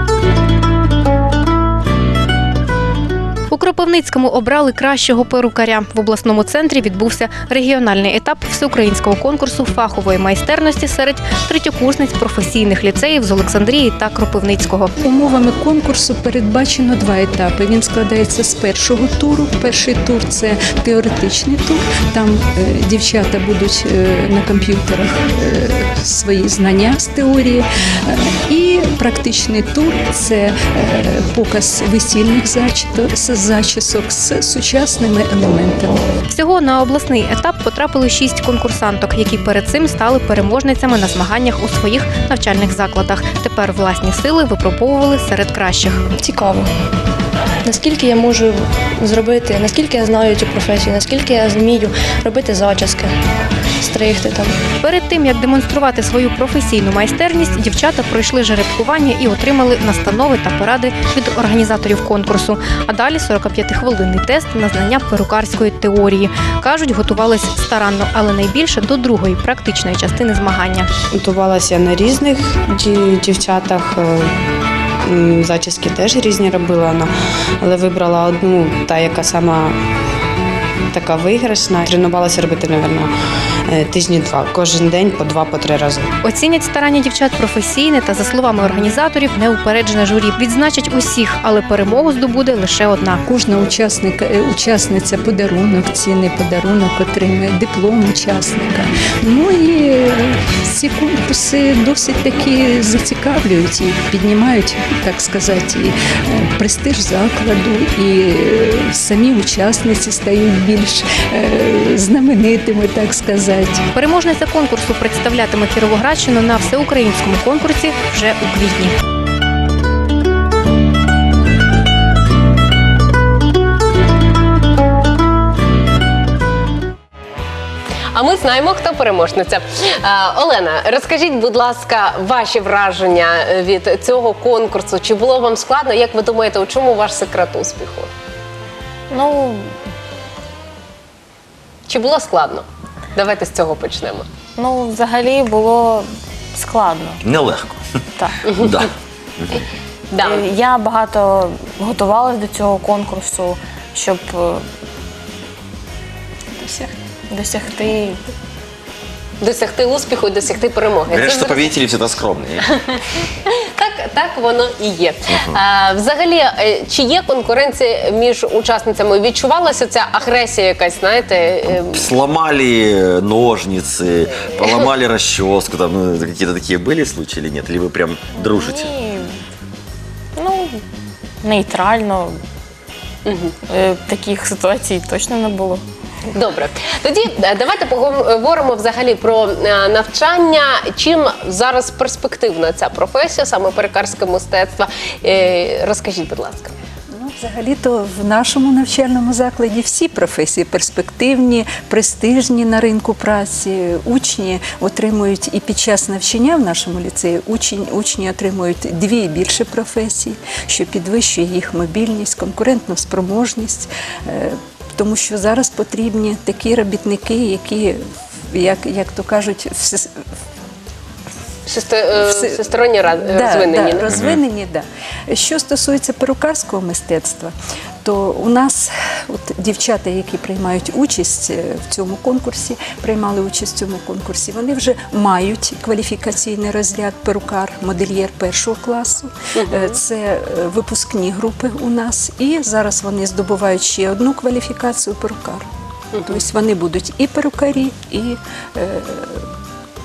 Кропивницькому обрали кращого перукаря. В обласному центрі відбувся регіональний етап всеукраїнського конкурсу фахової майстерності серед третьокурсниць професійних ліцеїв з Олександрії та Кропивницького. Умовами конкурсу передбачено два етапи. Він складається з першого туру. Перший тур це теоретичний тур. Там е, дівчата будуть е, на комп'ютерах е, свої знання з теорії. І практичний тур це показ весільних зачіто- зачісок з сучасними елементами. Всього на обласний етап потрапили шість конкурсанток, які перед цим стали переможницями на змаганнях у своїх навчальних закладах. Тепер власні сили випробовували серед кращих. цікаво. Наскільки я можу зробити, наскільки я знаю цю професію, наскільки я змію робити зачіски, стригти там. Перед тим як демонструвати свою професійну майстерність, дівчата пройшли жеребкування і отримали настанови та поради від організаторів конкурсу. А далі 45-хвилинний тест на знання перукарської теорії. кажуть, готувались старанно, але найбільше до другої практичної частини змагання. Готувалася на різних ді- дівчатах. Зачіски теж різні робила, але вибрала одну, та яка сама така виграшна. Тренувалася робити, мабуть, тижні два. Кожен день по два, по три рази. Оцінять старання дівчат професійне та, за словами організаторів, неупереджене журі. Відзначать усіх, але перемогу здобуде лише одна. Кожна учасник, е, учасниця подарунок, цінний подарунок отримує, диплом учасника. Ну і е, ці конкурси досить таки зацікавлюють і піднімають, так сказати, і е, престиж закладу, і е, самі учасниці стають більш е, знаменитими, так сказати. Переможниця конкурсу представлятиме Кіровоградщину на всеукраїнському конкурсі вже у квітні. А ми знаємо, хто переможниця. Е, Олена, розкажіть, будь ласка, ваші враження від цього конкурсу. Чи було вам складно? Як ви думаєте, у чому ваш секрет успіху? Ну, Чи було складно? Давайте з цього почнемо. Ну, взагалі було складно. Нелегко. Так. Да. Да. Е, Я багато готувалась до цього конкурсу, щоб е, досягти досягти успіху і досягти перемоги. Говорят, Це что зр- победители так, воно і є. Взагалі, е, чи є конкуренція між учасницями? Відчувалася ця агресія якась, знаєте? е, Сломали ножницы, поломали расческу, там ну, какие-то такие были случаи или нет? Или прям дружите? Ні. Ну, нейтрально. Е, таких ситуацій точно не було. Добре, тоді е, давайте поговоримо взагалі про е, навчання. Чим зараз перспективна ця професія, саме перекарське мистецтво? Е, Розкажіть, будь ласка. Ну, взагалі-то в нашому навчальному закладі всі професії перспективні, престижні на ринку праці. Учні отримують і під час навчання в нашому ліцеї учні, учні отримують дві і більше професій, що підвищує їх мобільність, конкурентну спроможність. Тому що зараз потрібні такі робітники, які, як, як то кажуть, Всесто- е, Все- Всесторонні розвинені. Да, розвинені. Да, розвинені, да. Що стосується перукарського мистецтва, то у нас от дівчата, які приймають участь е, в цьому конкурсі, приймали участь в цьому конкурсі, вони вже мають кваліфікаційний розряд перукар, модельєр першого класу. Е, Це е, випускні групи у нас. І зараз вони здобувають ще одну кваліфікацію перукар. Тобто вони будуть і перукарі, і е,